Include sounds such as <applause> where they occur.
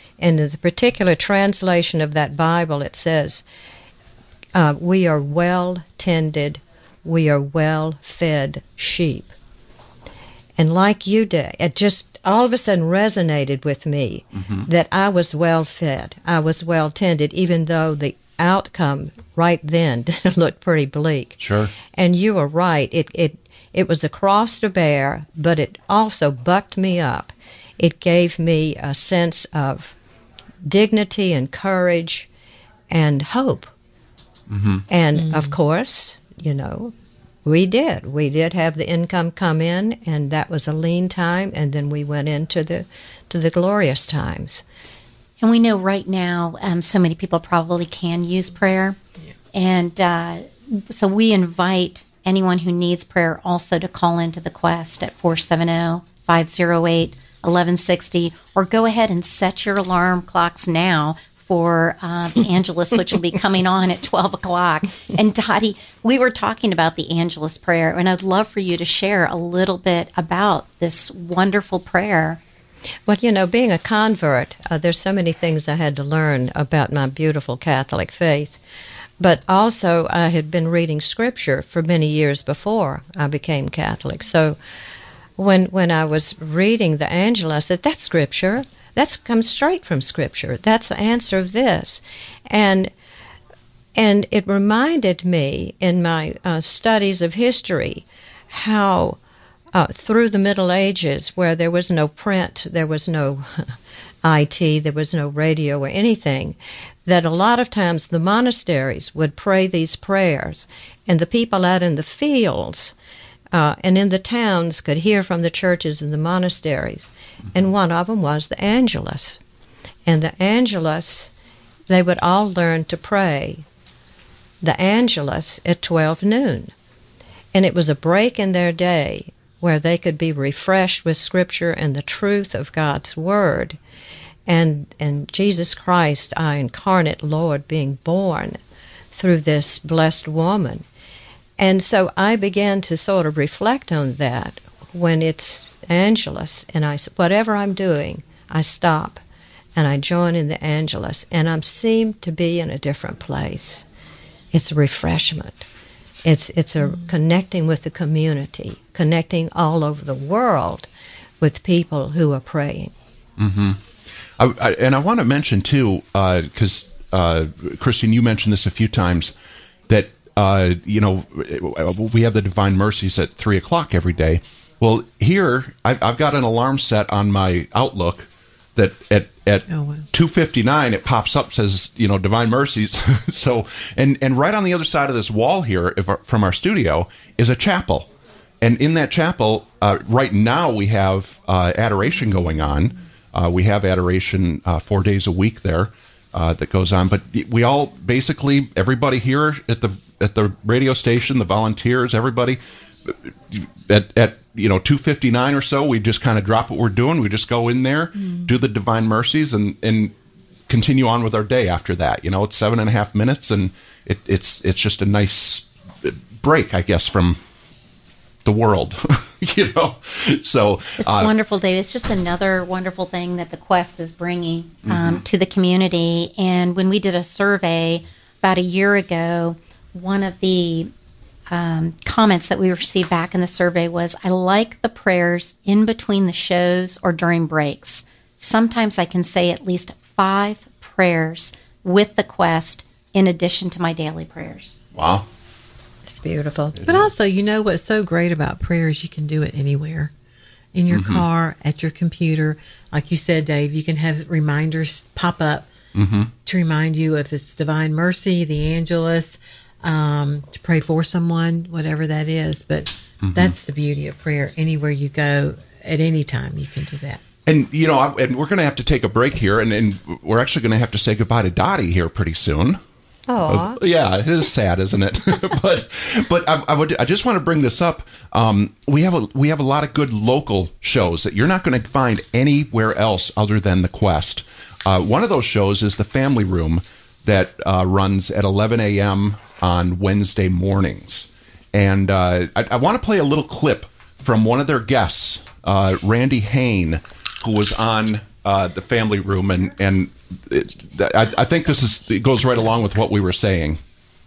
in the particular translation of that Bible, it says uh, we are well tended, we are well fed sheep. And like you did, it just all of a sudden resonated with me Mhm. that I was well fed, I was well tended, even though the outcome right then <laughs> looked pretty bleak. Sure. And you were right. It it it was a cross to bear, but it also bucked me up. it gave me a sense of dignity and courage and hope. Mm-hmm. And of course, you know, we did. We did have the income come in, and that was a lean time, and then we went into the to the glorious times. And we know right now, um, so many people probably can use prayer. And uh, so we invite anyone who needs prayer also to call into the Quest at 470 508 1160 or go ahead and set your alarm clocks now for <laughs> uh, the Angelus, which will be coming on at 12 o'clock. And Dottie, we were talking about the Angelus prayer, and I'd love for you to share a little bit about this wonderful prayer. Well, you know, being a convert, uh, there's so many things I had to learn about my beautiful Catholic faith. But also, I had been reading scripture for many years before I became Catholic. So when when I was reading the Angel, I said, "That's scripture. That's comes straight from scripture. That's the answer of this," and and it reminded me in my uh, studies of history how uh, through the Middle Ages, where there was no print, there was no <laughs> IT, there was no radio or anything, that a lot of times the monasteries would pray these prayers, and the people out in the fields uh, and in the towns could hear from the churches and the monasteries. And one of them was the Angelus. And the Angelus, they would all learn to pray the Angelus at 12 noon. And it was a break in their day where they could be refreshed with Scripture and the truth of God's Word. And, and Jesus Christ, our incarnate Lord, being born through this blessed woman. And so I began to sort of reflect on that when it's Angelus, and I whatever I'm doing, I stop and I join in the Angelus, and I seem to be in a different place. It's a refreshment. It's it's a connecting with the community, connecting all over the world with people who are praying. Mm-hmm. I, I, and I want to mention too, because uh, Christine, you mentioned this a few times that uh, you know we have the Divine Mercies at three o'clock every day. Well, here I've, I've got an alarm set on my Outlook that at at Oh, wow. 259 it pops up says you know divine mercies <laughs> so and and right on the other side of this wall here if, from our studio is a chapel and in that chapel uh, right now we have uh, adoration going on uh, we have adoration uh, four days a week there uh, that goes on but we all basically everybody here at the at the radio station the volunteers everybody at, at you know 259 or so we just kind of drop what we're doing we just go in there do the divine mercies and and continue on with our day after that you know it's seven and a half minutes and it, it's it's just a nice break i guess from the world <laughs> you know so It's uh, wonderful, Dave. It's just another wonderful thing that the Quest is bringing um, Mhm. to the community. And when we did a survey about a year ago, one of the um, comments that we received back in the survey was, "I like the prayers in between the shows or during breaks. Sometimes I can say at least five prayers with the Quest in addition to my daily prayers." wow It's beautiful. But also, you know what's so great about prayer is you can do it anywhere. In your Mhm. car, at your computer. Like you said, Dave, you can have reminders pop up mm-hmm. to remind you if it's Divine Mercy, the Angelus, um, to pray for someone, whatever that is. But Mhm. that's the beauty of prayer. Anywhere you go, at any time, you can do that. And you know, I, and we're going to have to take a break here, and, and we're actually going to have to say goodbye to Dottie here pretty soon. Oh, Yeah, it is sad, isn't it? <laughs> but but I, I would I just want to bring this up. Um, we have a we have a lot of good local shows that you're not going to find anywhere else other than the Quest. Uh, one of those shows is the Family Room that uh, runs at 11 a.m. on Wednesday mornings, and uh, I, I want to play a little clip from one of their guests, uh, Randy Hain, who was on uh, the Family Room, and and it, I, I think this is goes right along with what we were saying.